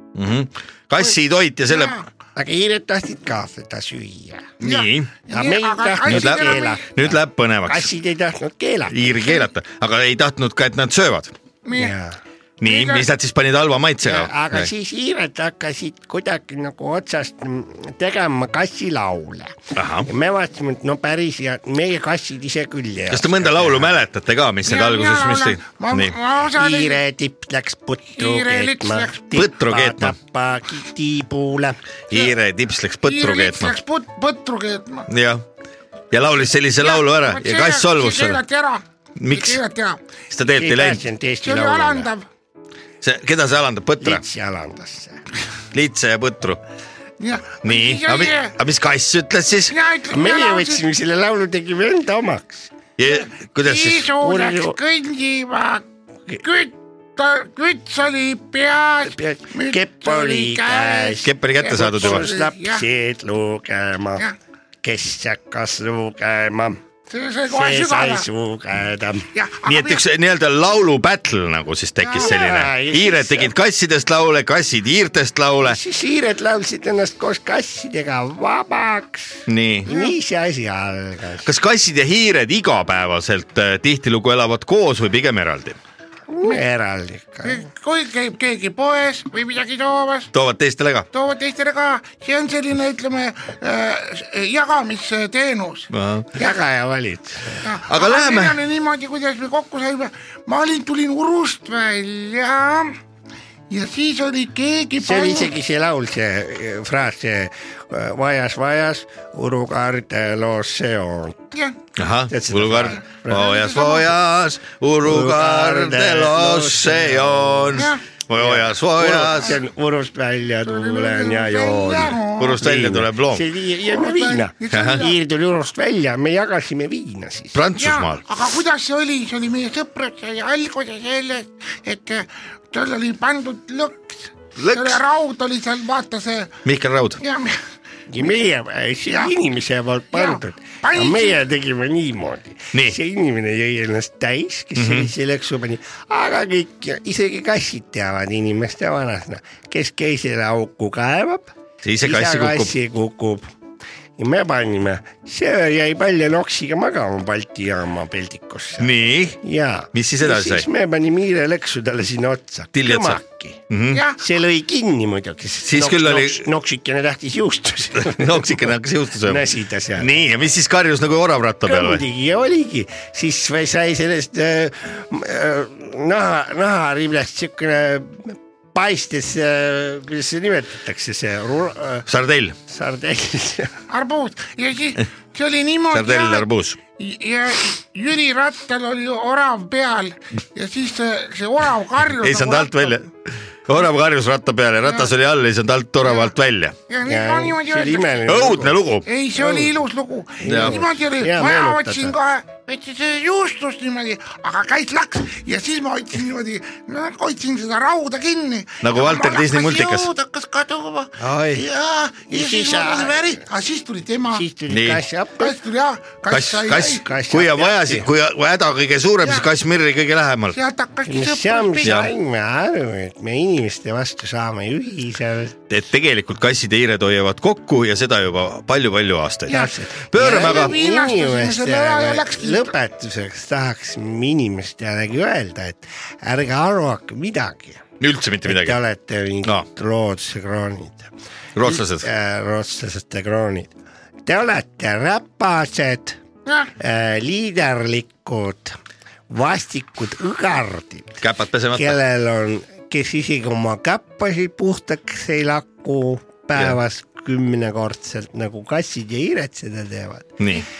kassitoit Mhm. ja selle , aga hiired tahtsid ka seda süüa . nii , aga meil Nüüd tahtsid läheb- keelata , nüüd läheb põnevaks , kassid ei tahtnud keelata . Iiri keelata , aga ei tahtnud ka , et nad söövad . nii , mis nad siis panid halva maitsega ? aga siis hiired hakkasid kuidagi nagu otsast mm, tegema kassilaule . Ahah. ja me vaatasime , et no päris hea , meie kassid ise küll ei kas te mõnda laulu mäletate ka , mis need alguses , mis te , ma , nii , ma osalesin , hiire tipp läks putru Hiire lips keetma läks . Põtru keetma. tappa ki- tiibule . Iire tips läks põtru Iiriks keetma läks , put- , põtru keetma . jah , ja laulis sellise laulu ära ja kass solvus selle . selle , keelati ära . Miks? keelati ära , siis ta tegelikult ei läinud , see oli alandav . see , keda see alandab , põtra , litsi alandas see . litse ja põtru , nii , aga mi- mina aga mis kass ütles siis ütlesin , meie võtsime selle laulu , tegime enda omaks . ja kuidas siis , isu läks Urju- kõndima , kütt , küts oli peas , kepp oli käes . kepp oli kätte saadud juba , kutsus Jah. lapsed lugema , Jah. kes hakkas lugema , see sai kohe see sai sügavale . sugeda . nii et üks nii-öelda laulu battle nagu siis tekkis selline Jaa, , ja hiired siis- tegid kassidest laule , kassid hiirtest laule , siis hiired laulsid ennast koos kassidega vabaks . nii nii see asi algas . kas kassid ja hiired igapäevaselt äh, tihtilugu elavad koos või pigem eraldi ? eraldi ikka . kui käib keegi poes või midagi toomas , toovad teistele ka ? toovad teistele ka , see on selline , ütleme äh, jagamisteenus . jagaja valid . Aga läheme- meil oli niimoodi , kuidas me kokku saime , ma olin , tulin Urust välja ja siis oli keegi see oli isegi see laul , see eh, fraas , see eh, vajas , vajas , Urukaart loos see on . ahah Tead , seda Ulukar fra- , fra- Ojas , Ojas , Ulukar de los see on . Ojas , Ojas , see on Urust välja tulen ja joon . Urust välja tuleb loom . see vii- , jääme viina . Iir tuli Urust välja , me jagasime viina siis . Prantsusmaal , aga kuidas see oli , see oli meie sõprus , see oli alguse sellest , et äh, tal oli pandud lõks, Lõks. selle raud oli seal , vaata see Mihkel Raud , ja ja meie , see Jah. inimese poolt pandud Jah. , aga Paisi. meie tegime niimoodi Nii. Mhm. nii. . see inimene jõi ennast täis , kes mm -hmm. sellise leksu pani , aga kõik , isegi kassid teavad inimeste vanasõna , kes keisrile auku kaevab , Siis see kass kukub. kassi kukub . ja me panime , see jäi palja noksiga magama Balti jaama peldikusse . nii , ja . Mis siis edasi sai? siis me panime hiireleksu talle sinna otsa . Tilli otsa. . Hmm? jah , see lõi kinni muidugi . Siis küll oli- noksikene tähtis juustuda . noksikene hakkas juustu sööma . näsida seal . nii , ja mis siis karjus nagu oravratta peal või ? muidugi ja oligi , siis või sai sellest äh, m- äh, naha , nahariblast siukene paistes äh, , kuidas see nimetatakse , see ru- äh, sardell , sardell , arbuus ja siis see oli niimoodi sardell , ja, arbuus . ja Jüri Rattal oli orav peal ja siis see, see orav karjus . nagu ei saanud alt välja . orav karjus ratta peale , ratas oli all , ei saanud alt orava alt välja . ja nii see on niimoodi oli öeldud . imeline . õudne lugu . ei , see oli ilus lugu , Jaa. niimoodi oli , Hea mina meenutada. otsin kohe , võtsin see juustust niimoodi , aga käis laks ja siis ma hoidsin niimoodi , hoidsin seda rauda kinni . Nagu Walter Disney multikas. jõud hakkas kaduma Ai. ja , ja Ja siis siis ma sa- tulin väri , aga siis tuli tema , siis tuli Nii. kass appi , kass tuli ja , kass kass , sai , kass , kass kui on saab vaja , siis kui kui häda kõige suurem , siis kass Mirri kõige lähemal . sealt hakkaski seal me sõprus pihta . saime aru , et me inimeste vastu saame ühiselt et tegelikult kassid ja hiired hoiavad kokku ja seda juba palju-palju aastaid Jah. . pöörame aga , inimestele Läkski. lõpetuseks tahaksime inimestelegi öelda , et ärge arvake midagi , üldse mitte et te midagi , olete mingid No. no. Rootsi kroonid . rootslased , rootslased ja kroonid . Te olete räpased , liiderlikud , vastikud õgardid , käpad pesemata , kellel on , kes isegi oma käppasid puhtaks ei laku päevas kümnekordselt nagu kassid ja hiired seda teevad nii .